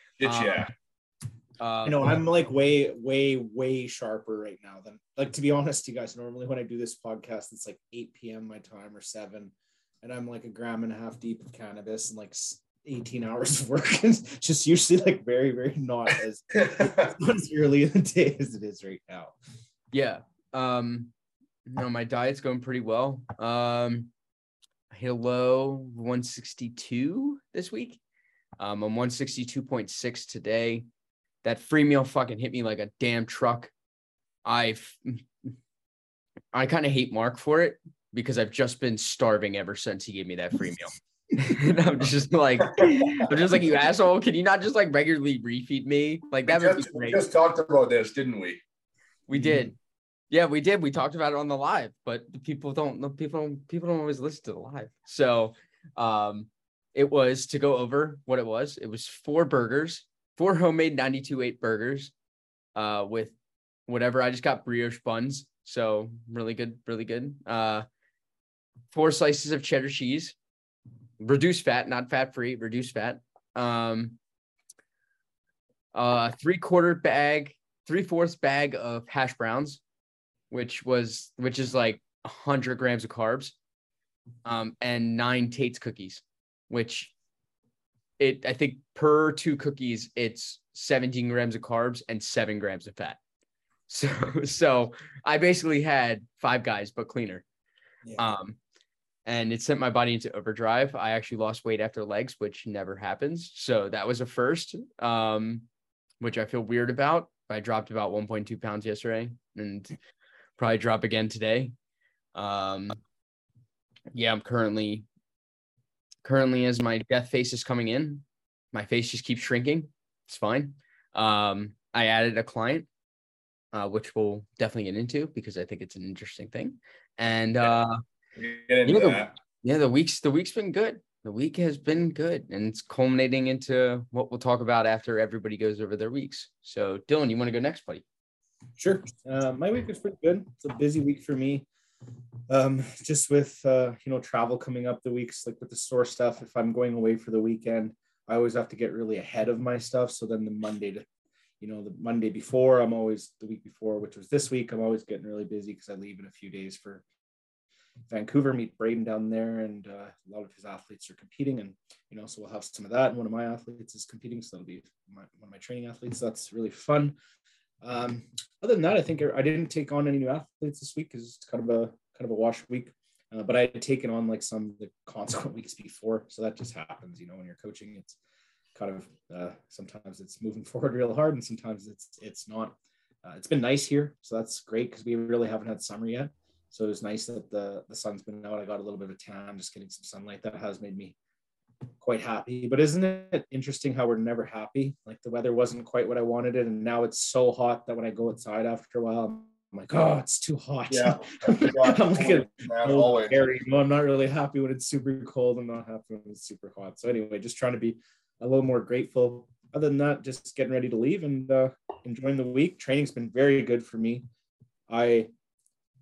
Did um, yeah. Um, you know, I'm like way, way, way sharper right now than like to be honest, you guys. Normally, when I do this podcast, it's like 8 p.m. my time or seven, and I'm like a gram and a half deep of cannabis and like 18 hours of work. it's just usually like very, very not as, as early in the day as it is right now. Yeah. Um, no, my diet's going pretty well. Um, Hello 162 this week. Um, I'm 162.6 today. That free meal fucking hit me like a damn truck. I've I kind of hate Mark for it because I've just been starving ever since he gave me that free meal. and I'm just like, I'm just like, you asshole. Can you not just like regularly refeed me? Like that we would just, be great. We just talked about this, didn't we? We did. Yeah, we did. We talked about it on the live, but people don't people don't people don't always listen to the live. So um it was to go over what it was. It was four burgers, four homemade 92.8 burgers, uh, with whatever. I just got brioche buns. So really good, really good. Uh four slices of cheddar cheese, reduced fat, not fat free, reduced fat. Um uh three quarter bag, three fourths bag of hash browns which was which is like 100 grams of carbs um, and nine Tate's cookies, which it I think per two cookies it's 17 grams of carbs and seven grams of fat. So so I basically had five guys but cleaner. Yeah. Um, and it sent my body into overdrive. I actually lost weight after legs, which never happens. So that was a first, um, which I feel weird about. I dropped about 1.2 pounds yesterday, and probably drop again today. Um, yeah, I'm currently currently as my death face is coming in, my face just keeps shrinking. It's fine. Um, I added a client, uh, which we'll definitely get into because I think it's an interesting thing. And uh, yeah, the, yeah, the week's the week's been good. The week has been good, and it's culminating into what we'll talk about after everybody goes over their weeks. So, Dillon, you want to go next, buddy? Sure. Uh, my week was pretty good. It's a busy week for me. Um, just with uh, you know travel coming up the weeks, like with the store stuff. If I'm going away for the weekend, I always have to get really ahead of my stuff. So then the Monday to, you know, the Monday before, I'm always the week before, which was this week. I'm always getting really busy because I leave in a few days for Vancouver, meet Braeden down there, and uh, a lot of his athletes are competing, and you know, so we'll have some of that. And one of my athletes is competing, so that'll be my, one of my training athletes. So that's really fun. Um, other than that, I think I didn't take on any new athletes this week because it's kind of a kind of a wash week. Uh, but I had taken on like some the consequent weeks before, so that just happens. You know, when you're coaching, it's kind of uh, sometimes it's moving forward real hard, and sometimes it's it's not. Uh, it's been nice here, so that's great because we really haven't had summer yet. So it was nice that the the sun's been out. I got a little bit of tan, just getting some sunlight. That has made me quite happy. But isn't it interesting how we're never happy? Like the weather wasn't quite what I wanted it, and now it's so hot that when I go outside after a while, I'm like, oh, it's too hot. Yeah, I'm like a old No, I'm not really happy when it's super cold. I'm not happy when it's super hot. So anyway, just trying to be a little more grateful. Other than that, just getting ready to leave and uh, enjoying the week. Training's been very good for me. I